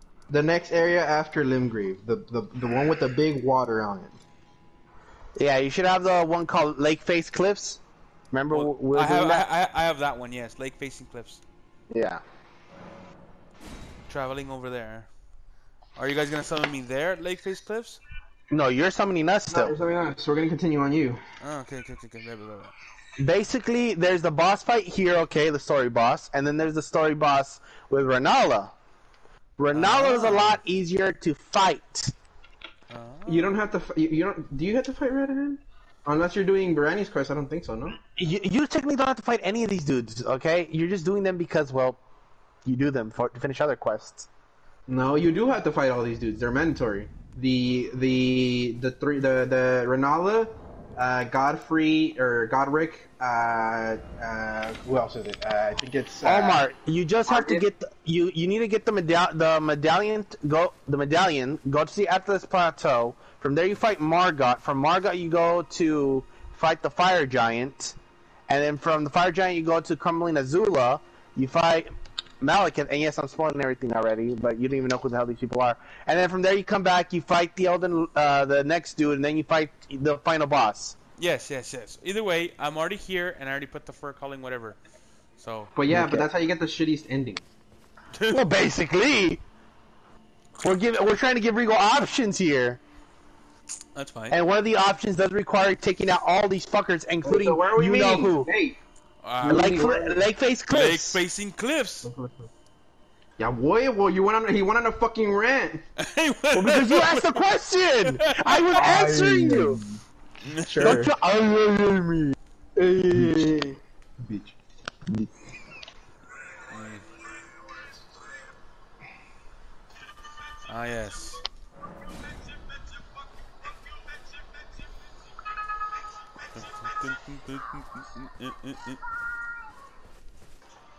The next area after Limgrave, the, the the one with the big water on it. yeah. You should have the one called Lake Face Cliffs. Remember Well, we were I have, that? I, I, I have that one. Yes, lake facing cliffs. Yeah. Traveling over there. Are you guys gonna summon me there at Lake Face Cliffs? No, you're summoning us No, still. there's something else, so we're gonna continue on you. Oh, okay, okay, okay, okay. Blah, blah, blah. Basically, there's the boss fight here, okay, the story boss, and then there's the story boss with Renala. Renala is a oh. lot easier to fight. Oh. You don't have to. f- You, you don't. Do you have to fight Radahn? Unless you're doing Barani's quest, I don't think so. No. You, you technically don't have to fight any of these dudes, okay? You're just doing them because, well, you do them for, to finish other quests. No, you do have to fight all these dudes. They're mandatory. The the the three the the Renala, uh, Godfrey or Godrick. Uh, uh, who else is it? Uh, I think it's uh, Omar, you just have to get the, you you need to get the medall the medallion go the medallion go to the Altus Plateau. From there you fight Morgott. From Morgott you go to fight the Fire Giant, and then from the Fire Giant you go to Crumbling Azula. You fight Maliketh, and yes, I'm spoiling everything already, but you don't even know who the hell these people are. And then from there you come back, you fight the Elden, uh, the next dude, and then you fight the final boss. Yes, yes, yes. Either way, I'm already here and I already put the fur calling whatever. So But yeah, Okay. but that's how you get the shittiest ending. Well, basically, we're giving we're trying to give Regal options here. that's fine. And one of the options does require taking out all these fuckers, including so where are we you meeting? know who. Hey. Uh, Lake, Lake- Lake Face lake Cliffs. facing cliffs. Yeah, boy, well, you went on. He went on a fucking rant. Well, because you asked the question, I was answering you. Sure. Don't try- oh, me. Hey. Bitch. Ah, yes.